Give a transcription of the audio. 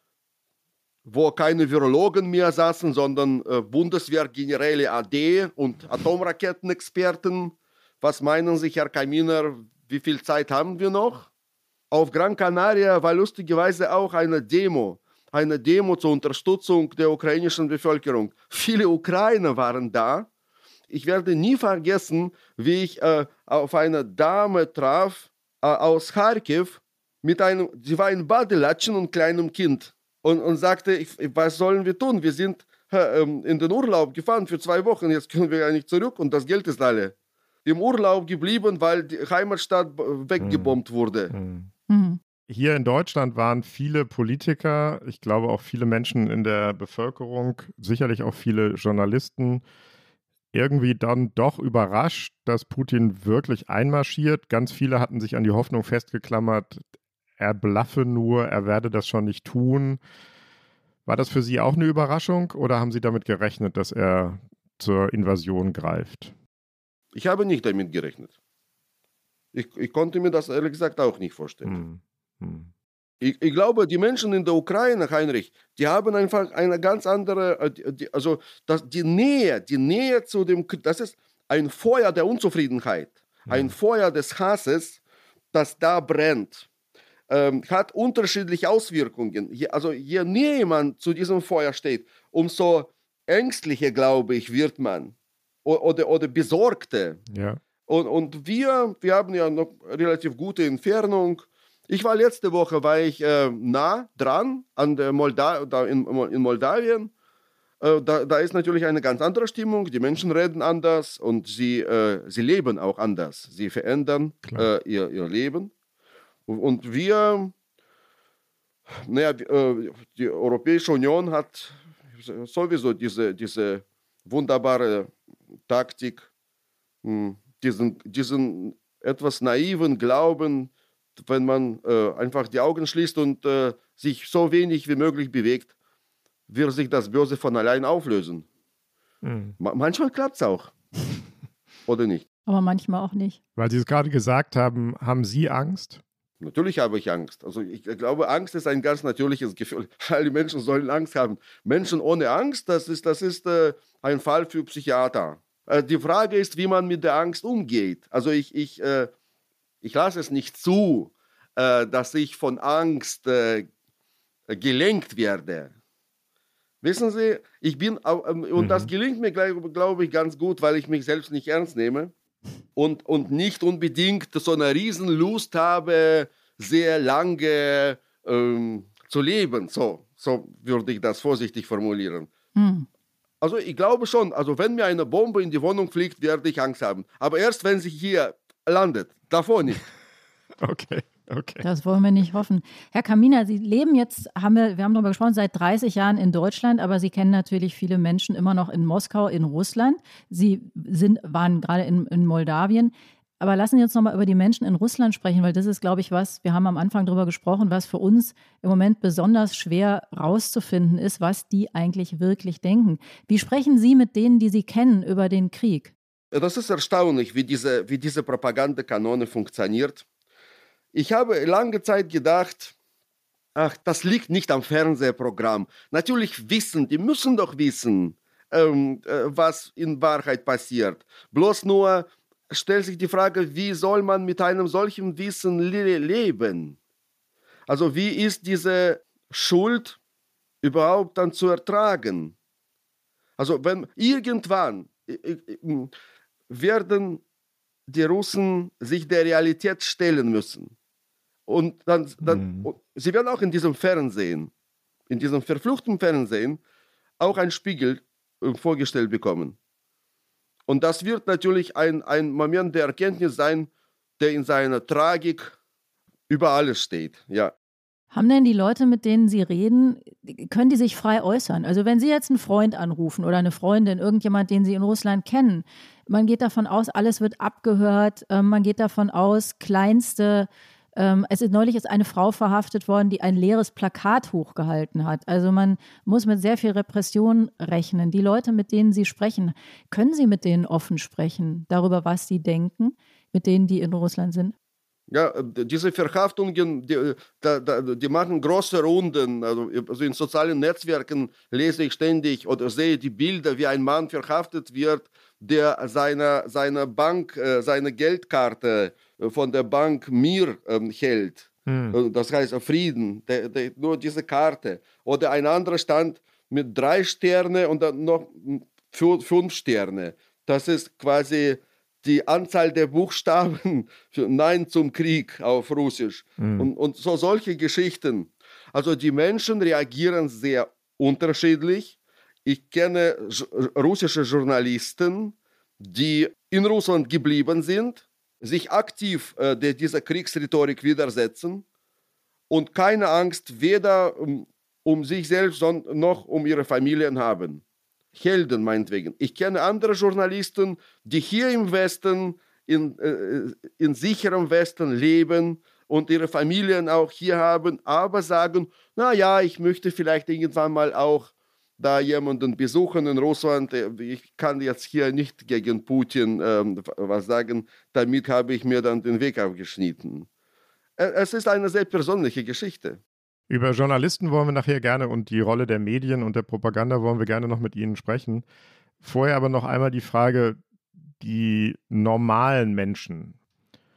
wo keine Virologen mehr saßen, sondern äh, Bundeswehrgeneräle AD und Atomraketenexperten. Was meinen Sie, Herr Kaminer, wie viel Zeit haben wir noch? Auf Gran Canaria war lustigerweise auch eine Demo, eine Demo zur Unterstützung der ukrainischen Bevölkerung. Viele Ukrainer waren da. Ich werde nie vergessen, wie ich äh, auf eine Dame traf äh, aus Kharkiv mit einem, sie war in Badelatschen und kleinem Kind und, und sagte, ich, was sollen wir tun? Wir sind äh, in den Urlaub gefahren für zwei Wochen, jetzt können wir ja nicht zurück und das Geld ist alle. Im Urlaub geblieben, weil die Heimatstadt weggebombt wurde. Mhm. Mhm. Hier in Deutschland waren viele Politiker, ich glaube auch viele Menschen in der Bevölkerung, sicherlich auch viele Journalisten, irgendwie dann doch überrascht, dass Putin wirklich einmarschiert. Ganz viele hatten sich an die Hoffnung festgeklammert, er blaffe nur, er werde das schon nicht tun. War das für Sie auch eine Überraschung oder haben Sie damit gerechnet, dass er zur Invasion greift? Ich habe nicht damit gerechnet. Ich, ich konnte mir das ehrlich gesagt auch nicht vorstellen. Hm. Hm. Ich, ich, glaube, die Menschen in der Ukraine, Heinrich, die haben einfach eine ganz andere, äh, also das, die Nähe, die Nähe zu dem, das ist ein Feuer der Unzufriedenheit, hm. ein Feuer des Hasses, das da brennt, ähm, hat unterschiedliche Auswirkungen. Je, also je näher man zu diesem Feuer steht, umso ängstlicher, glaube ich, wird man oder, oder besorgter. Ja. Und, und wir, wir haben ja noch relativ gute Entfernung. Ich war letzte Woche, war ich äh, nah dran an der Molda da in, in Moldawien. Äh, da, da ist natürlich eine ganz andere Stimmung. Die Menschen reden anders und sie, äh, sie leben auch anders. Sie verändern äh, ihr, ihr Leben. Und, wir, naja, die, äh, die Europäische Union hat sowieso diese, diese wunderbare Taktik, hm, diesen, diesen etwas naiven Glauben, wenn man äh, einfach die Augen schließt und äh, sich so wenig wie möglich bewegt, wird sich das Böse von allein auflösen. Mhm. Ma manchmal klappt es auch. Oder nicht? Aber manchmal auch nicht. Weil Sie es gerade gesagt haben, haben Sie Angst? Natürlich habe ich Angst. Also ich glaube, Angst ist ein ganz natürliches Gefühl. Alle Menschen sollen Angst haben. Menschen ohne Angst, das ist, das ist äh, ein Fall für Psychiater. Äh, die Frage ist, wie man mit der Angst umgeht. Also ich, ich, äh, ich lasse es nicht zu, äh, dass ich von Angst gelenkt werde. Wissen Sie, ich bin, ähm, und mhm. das gelingt mir, glaube ich, ganz gut, weil ich mich selbst nicht ernst nehme und, und nicht unbedingt so eine Riesenlust habe, sehr lange ähm, zu leben. So, so würde ich das vorsichtig formulieren. Mhm. Also ich glaube schon, also wenn mir eine Bombe in die Wohnung fliegt, werde ich Angst haben. Aber erst wenn sie hier landet, davor nicht. okay. Okay. Das wollen wir nicht hoffen. Herr Kaminer, Sie leben jetzt, haben wir, wir haben darüber gesprochen, seit 30 Jahren in Deutschland, aber Sie kennen natürlich viele Menschen immer noch in Moskau, in Russland. Sie sind, waren gerade in, in Moldawien. Aber lassen Sie uns nochmal über die Menschen in Russland sprechen, weil das ist, glaube ich, was, wir haben am Anfang darüber gesprochen, was für uns im Moment besonders schwer rauszufinden ist, was die eigentlich wirklich denken. Wie sprechen Sie mit denen, die Sie kennen, über den Krieg? Das ist erstaunlich, wie diese, wie diese Propagandakanone funktioniert. Ich habe lange Zeit gedacht, ach, das liegt nicht am Fernsehprogramm. Natürlich wissen, die müssen doch wissen, ähm, äh, was in Wahrheit passiert. Bloß nur, stellt sich die Frage, wie soll man mit einem solchen Wissen le leben? Also wie ist diese Schuld überhaupt dann zu ertragen? Also wenn irgendwann werden die Russen sich der Realität stellen müssen. Und dann, dann mhm. sie werden auch in diesem Fernsehen in diesem verfluchten Fernsehen auch einen Spiegel äh, vorgestellt bekommen. Und das wird natürlich ein, ein Moment der Erkenntnis sein, der in seiner Tragik über alles steht. Ja. Haben denn die Leute, mit denen Sie reden, können die sich frei äußern? Also wenn Sie jetzt einen Freund anrufen oder eine Freundin, irgendjemand, den Sie in Russland kennen, man geht davon aus, alles wird abgehört, ähm, man geht davon aus, kleinste ähm, es ist neulich ist eine Frau verhaftet worden, die ein leeres Plakat hochgehalten hat. Also man muss mit sehr viel Repression rechnen. Die Leute, mit denen Sie sprechen, können Sie mit denen offen sprechen darüber, was sie denken, mit denen, die in Russland sind? Ja, diese Verhaftungen, die, die, machen große Runden. Also, also in sozialen Netzwerken lese ich ständig oder sehe die Bilder, wie ein Mann verhaftet wird, der seine, seine Bank, äh, seine Geldkarte von der Bank Mir ähm, hält. Mhm. Das heißt Frieden, der, der, nur diese Karte. Oder ein anderer stand mit drei Sterne und dann noch fünf Sterne. Das ist quasi die Anzahl der Buchstaben für Nein zum Krieg auf Russisch. Mhm. Und, und so solche Geschichten. Also die Menschen reagieren sehr unterschiedlich. Ich kenne russische Journalisten, die in Russland geblieben sind sich aktiv äh, dieser Kriegsrhetorik widersetzen und keine Angst weder um, um sich selbst noch um ihre Familien haben. Helden meinetwegen. Ich kenne andere Journalisten, die hier im Westen, in, äh, in sicherem Westen leben und ihre Familien auch hier haben, aber sagen, na ja, ich möchte vielleicht irgendwann mal auch da jemanden besuchen in Russland. Äh, ich kann jetzt hier nicht gegen Putin ähm, was sagen. Damit habe ich mir dann den Weg abgeschnitten. Es ist eine sehr persönliche Geschichte. Über Journalisten wollen wir nachher gerne und die Rolle der Medien und der Propaganda wollen wir gerne noch mit Ihnen sprechen. Vorher aber noch einmal die Frage, die normalen Menschen,